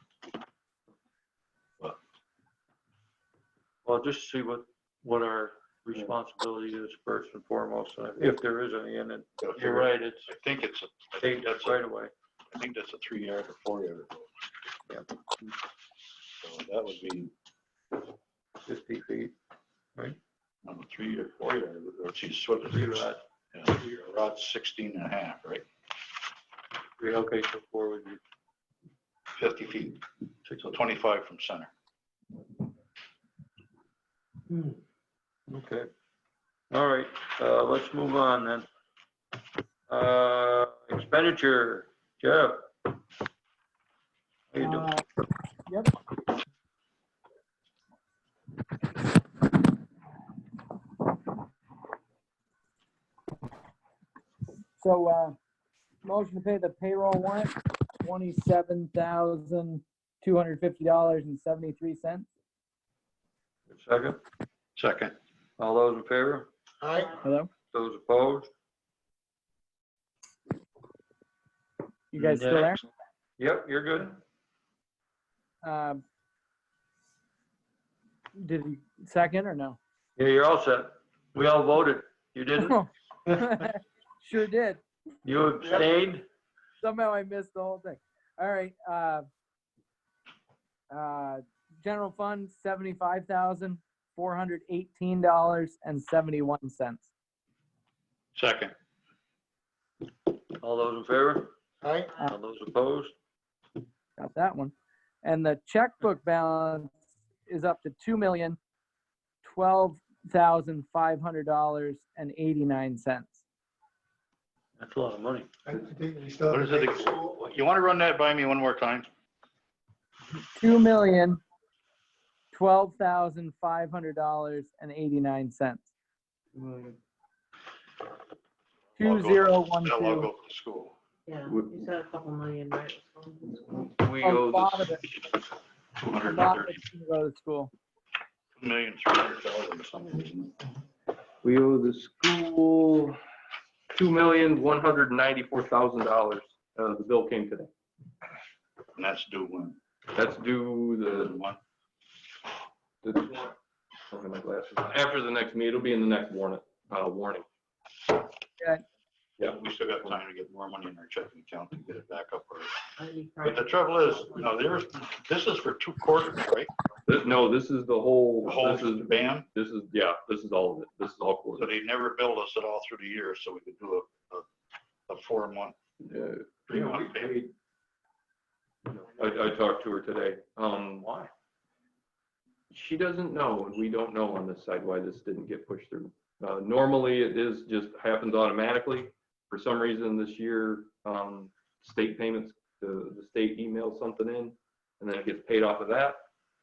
Well, just see what, what our responsibility is first and foremost, and if there is any, and it- you're right, it's I think it's, a. I state think that's, a- right away. I think that's a three yard or four yard. Yeah. So that would be, fifty feet. um, three or four yard, or she's what is Three it? rod, Yeah, About sixteen and a half, right? three, okay, so four would be Fifty feet, six. so twenty-five from center. Okay. All right, uh, let's move on then. Uh, expenditure, Jeff. How you doing? Uh, So, uh, motion to pay the payroll warrant, twenty-seven thousand, two hundred fifty dollars and seventy-three cents. Second, Second, all those in favor, Aye. Hello? those opposed? You guys still there? Next. Yep, you're good. Um, Did you second or no? Yeah, you're all set. We all voted. You didn't? Sure did. You abstained? Somehow I missed the whole thing. All right, uh, uh, general fund, seventy-five thousand, four hundred eighteen dollars and seventy-one cents. second, All those in favor? Aye. All those opposed? Got that one. And the checkbook balance is up to two million, twelve thousand, five hundred dollars and eighty-nine cents. That's a lot of money. I think we still. What is it? you want to run that by me one more time? Two million, twelve thousand, five hundred dollars and eighty-nine cents. Two Local. zero one That'll all two. go to school. Yeah, Would- you said a couple million, right? We A owe lot of the it, Two a hundred and lot of thirty, it's gonna go to school. two million, three hundred thousand or something. isn't it? we owe the school two million, one hundred and ninety-four thousand dollars. Uh, the bill came today. And that's due when? That's due One. the, the, I'll get my glasses on. after the next meet, it'll be in the next warrant, uh, warning. Yeah. We still got time to get more money in our checking account to get it back up. early. But the trouble is, you know, there's, this is for two quarters, right? Th- No, this is the whole, The whole this is, band, this is, yeah, this is all of it. This is all so quarter. they never billed us at all through the year, so we could do a, a, a four month, Uh, three month payment. I, I talked to her today. Um, why? She doesn't know, and we don't know on this side why this didn't get pushed through. Uh, normally it is just happens automatically. For some reason this year, um, state payments, the, the state emails something in and then it gets paid off of that.